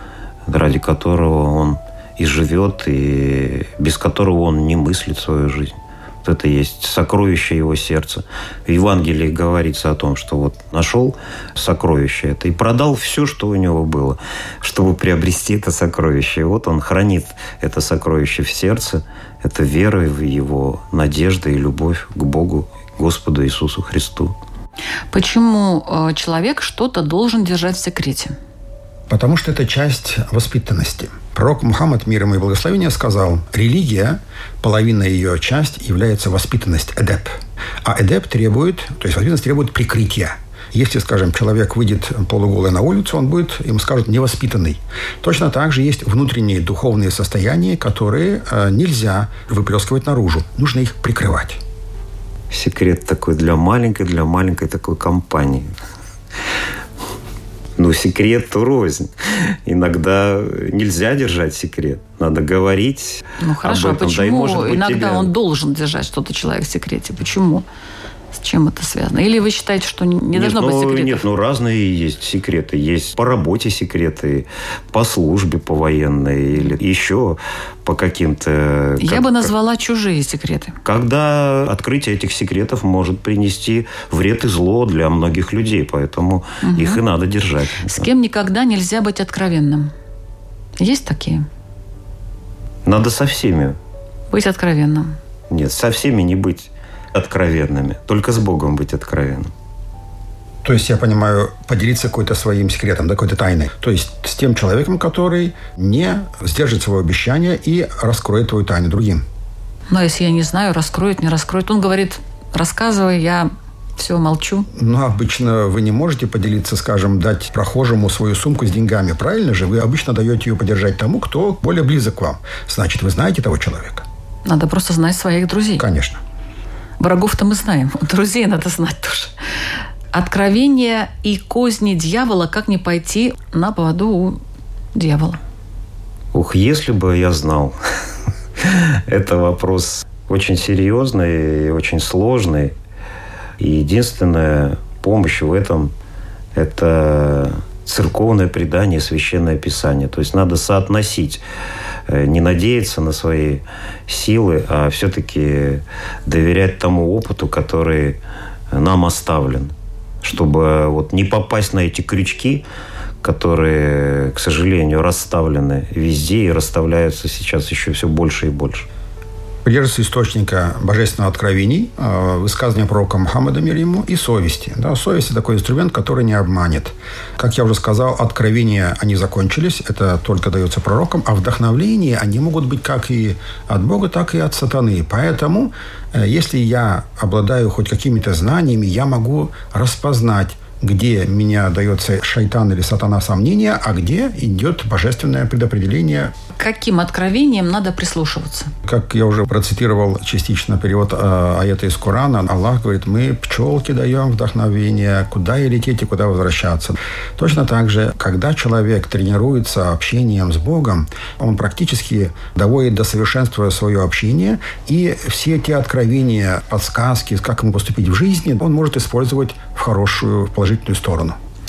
ради которого он и живет, и без которого он не мыслит свою жизнь это есть сокровище его сердца. В Евангелии говорится о том, что вот нашел сокровище это и продал все, что у него было, чтобы приобрести это сокровище. И вот он хранит это сокровище в сердце. Это вера в его надежда и любовь к Богу, Господу Иисусу Христу. Почему э, человек что-то должен держать в секрете? Потому что это часть воспитанности. Пророк Мухаммад, мир ему и благословение, сказал, религия, половина ее часть является воспитанность, эдеп. А эдеп требует, то есть воспитанность требует прикрытия. Если, скажем, человек выйдет полуголый на улицу, он будет, ему скажут, невоспитанный. Точно так же есть внутренние духовные состояния, которые э, нельзя выплескивать наружу. Нужно их прикрывать. Секрет такой для маленькой, для маленькой такой компании. Ну, секрет рознь. Иногда нельзя держать секрет. Надо говорить. Ну хорошо, об а этом. а почему да, иногда тебе... он должен держать что-то человек в секрете? Почему? Чем это связано? Или вы считаете, что не нет, должно ну, быть секретов? Нет, ну разные есть секреты. Есть по работе секреты, по службе, по военной, или еще по каким-то... Я как, бы назвала чужие секреты. Когда открытие этих секретов может принести вред и зло для многих людей, поэтому угу. их и надо держать. С кем никогда нельзя быть откровенным? Есть такие? Надо со всеми. Быть откровенным. Нет, со всеми не быть откровенными. Только с Богом быть откровенным. То есть, я понимаю, поделиться какой-то своим секретом, да, какой-то тайной. То есть, с тем человеком, который не сдержит свое обещание и раскроет твою тайну другим. Но если я не знаю, раскроет, не раскроет. Он говорит, рассказывай, я все, молчу. Ну, обычно вы не можете поделиться, скажем, дать прохожему свою сумку с деньгами, правильно же? Вы обычно даете ее подержать тому, кто более близок к вам. Значит, вы знаете того человека. Надо просто знать своих друзей. Конечно. Врагов-то мы знаем, друзей надо знать тоже. Откровение и козни дьявола, как не пойти на поводу у дьявола? Ух, если бы я знал. Это вопрос очень серьезный и очень сложный. И единственная помощь в этом – это церковное предание, священное писание. То есть надо соотносить Э, не надеяться на свои силы, а все-таки доверять тому опыту, который нам оставлен, чтобы вот не попасть на эти крючки, которые, к сожалению, расставлены везде и расставляются сейчас еще все больше и больше придерживаться источника божественного откровений, э, высказывания пророка Мухаммада мир ему и совести. Да, совесть – такой инструмент, который не обманет. Как я уже сказал, откровения, они закончились, это только дается пророкам, а вдохновления, они могут быть как и от Бога, так и от сатаны. Поэтому, э, если я обладаю хоть какими-то знаниями, я могу распознать где меня дается шайтан или сатана сомнения, а где идет божественное предопределение каким откровениям надо прислушиваться? Как я уже процитировал частично перевод э, аята из Корана, Аллах говорит, мы пчелки даем вдохновение, куда и лететь, и куда возвращаться. Точно так же, когда человек тренируется общением с Богом, он практически доводит до совершенства свое общение, и все те откровения, подсказки, как ему поступить в жизни, он может использовать хорошую, в положительную сторону.